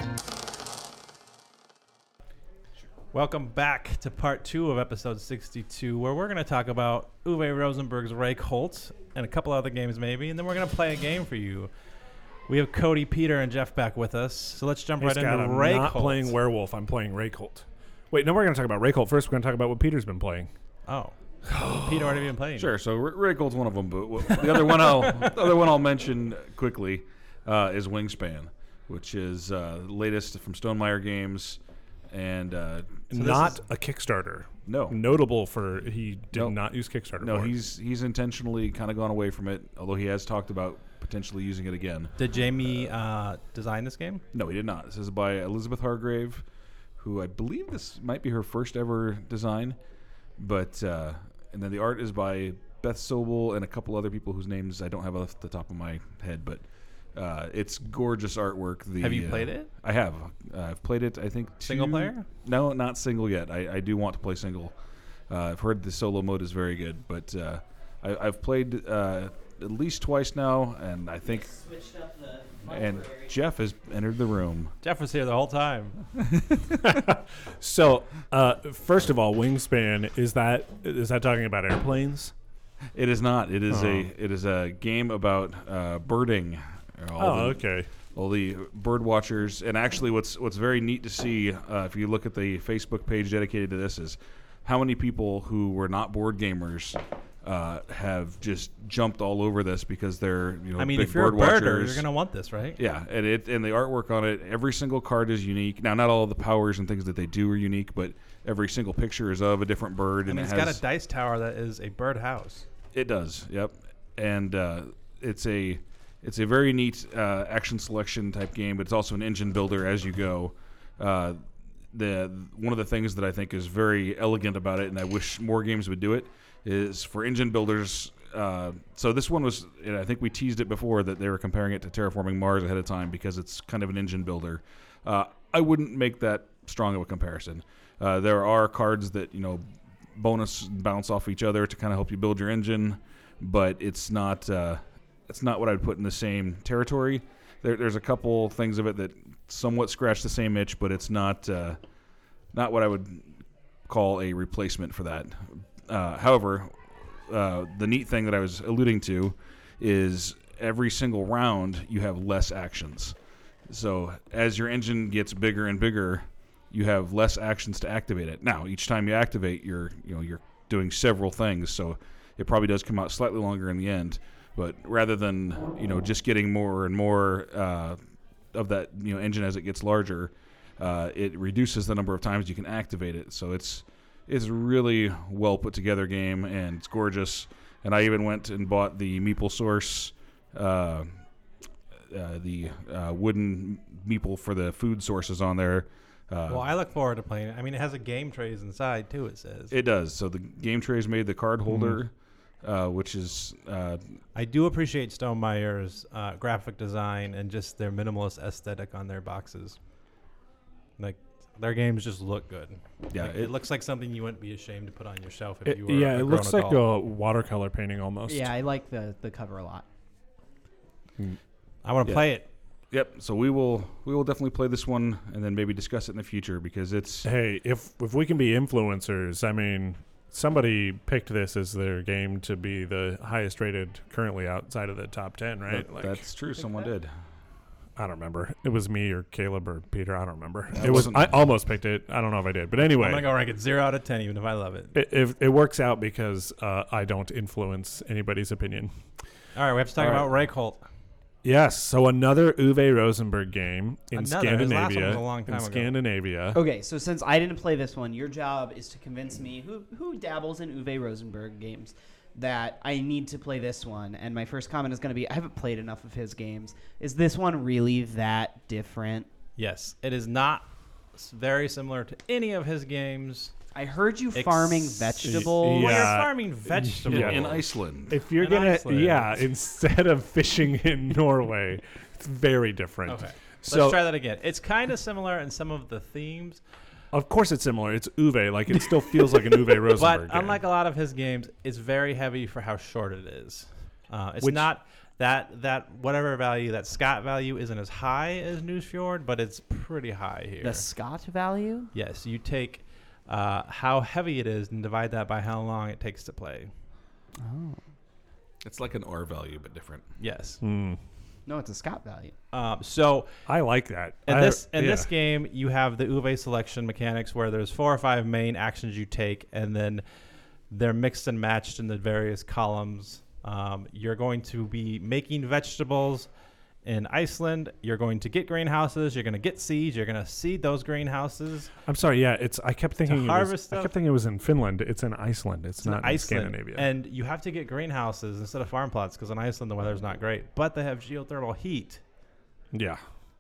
Welcome back to part two of episode 62, where we're going to talk about Uwe Rosenberg's Reich Holt and a couple other games, maybe, and then we're going to play a game for you. We have Cody, Peter, and Jeff back with us, so let's jump right Hey, Scott, into I'm Reich not Holt. playing werewolf. I'm playing Rakeholt. Wait, no, we're going to talk about Rakeholt first. We're going to talk about what Peter's been playing. oh, Peter already been playing. Sure. So R- Rickold's one of them, but wh- the other one I'll the other one I'll mention quickly uh, is Wingspan, which is uh, the latest from Stonemeyer Games, and uh, this not is- a Kickstarter. No. Notable for he did No. not use Kickstarter. no, for it. he's he's intentionally kind of gone away from it, although he has talked about potentially using it again. Did Jamie uh, design this game? No, he did not. This is by Elizabeth Hargrave, who I believe this might be her first ever design. But uh, and then the art is by Beth Sobel and a couple other people whose names I don't have off the top of my head, but uh, it's gorgeous artwork. The Have you uh, played it? I have. Uh, I've played it. I think Single two- player? No, not single yet. I, I do want to play single. Uh, I've heard the solo mode is very good, but uh, I, I've played uh, at least twice now, and I think switched up the and microwave. Jeff has entered the room. Jeff was here the whole time. so. Uh, first of all, Wingspan is that is that talking about airplanes? It is not. It is Oh. a it is a game about uh, birding. All Oh, the- okay. All the bird watchers, and actually, what's what's very neat to see uh, if you look at the Facebook page dedicated to this is how many people who were not board gamers uh, have just jumped all over this because they're you know I mean, big if you're a birder, bird you're watchers. going to want this, right? Yeah, and it and the artwork on it, every single card is unique. Now, not all the powers and things that they do are unique, but every single picture is of a different bird. I and mean, it's it has, got a dice tower that is a birdhouse. it does. Yep, and uh, it's a it's a very neat uh, action selection type game, but it's also an engine builder as you go. Uh, the one of the things that I think is very elegant about it, and I wish more games would do it, is for engine builders. Uh, so this one was, and I think we teased it before that they were comparing it to terraforming Mars ahead of time because it's kind of an engine builder. Uh, I wouldn't make that strong of a comparison. Uh, there are cards that you know bonus bounce off each other to kind of help you build your engine, but it's not uh, it's not what I'd put in the same territory. There, there's a couple things of it that somewhat scratch the same itch, but it's not uh, not what I would call a replacement for that. Uh, however, uh, the neat thing that I was alluding to is every single round you have less actions. So as your engine gets bigger and bigger, you have less actions to activate it. Now, each time you activate, you're you know you're doing several things, so it probably does come out slightly longer in the end. But rather than you know just getting more and more uh, of that you know engine as it gets larger, uh, it reduces the number of times you can activate it. So it's it's really well put together game and it's gorgeous. And I even went and bought the Meeple Source. Uh, uh, the uh, wooden meeple for the food sources on there. Uh, Well, I look forward to playing it. I mean, it has a game trays inside, too, it says. it does. So the game tray is made the card holder, uh, which is uh, I do appreciate Stonemeyer's uh, graphic design and just their minimalist aesthetic on their boxes. Like their games just look good. Yeah, Like, it, it- looks like something you wouldn't be ashamed to put on your shelf if It- you were. yeah, a it grown looks like adult. a watercolor painting almost. Yeah, I like the the cover a lot. I want to yeah. play it. yep. So we will we will definitely play this one and then maybe discuss it in the future because it's Hey, if if we can be influencers, I mean, somebody picked this as their game to be the highest rated currently outside of the top ten, right? that- that's true. Someone did. I don't remember. It was me or Caleb or Peter. I don't remember. That it was. wasn't- I almost picked it. I don't know if I did, but I'm anyway, gonna go rank it zero out of ten, even if I love it. it, it, it works out because uh, I don't influence anybody's opinion. All right, we have to talk All right. about Reichholt. Yes. So another Uwe Rosenberg game in Another? His last one Scandinavia. was a long time in ago. Oh, Scandinavia. Okay, so since I didn't play this one, your job is to convince me, who who dabbles in Uwe Rosenberg games, that I need to play this one. And my first comment is going to be, I haven't played enough of his games. Is this one really that different? Yes, it is not s- very similar to any of his games. I heard you Ex- farming Y- vegetables. Well, you're Yeah. farming vegetables. Yeah. In Iceland. If you're In gonna, Iceland. yeah, instead of fishing in Norway, it's very different. Okay. So Let's try that again. It's kind of similar in some of the themes, Of course, it's similar. It's Uwe. Like it still feels like an Uwe Rosenberg. But game. unlike a lot of his games, it's very heavy for how short it is. Uh, it's Which- not that that whatever value that Scott value isn't as high as Newsfjord, but it's pretty high here. The Scott value? Yes, you take uh, how heavy it is and divide that by how long it takes to play. Oh. It's like an R value, but different. Yes. Hmm. No, it's a Scott value. Um, so I like that. in I- this in this yeah. game, you have the Uve selection mechanics where there's four or five main actions you take, and then they're mixed and matched in the various columns. Um, you're going to be making vegetables in Iceland. You're going to get greenhouses. You're going to get seeds. You're going to seed those greenhouses. I'm sorry. Yeah, it's. I kept thinking. It was, harvest I stuff? kept thinking it was in Finland. It's in Iceland. It's, not in Iceland, in Scandinavia. and you have to get greenhouses instead of farm plots because in Iceland the weather's not great. But they have geothermal heat. yeah.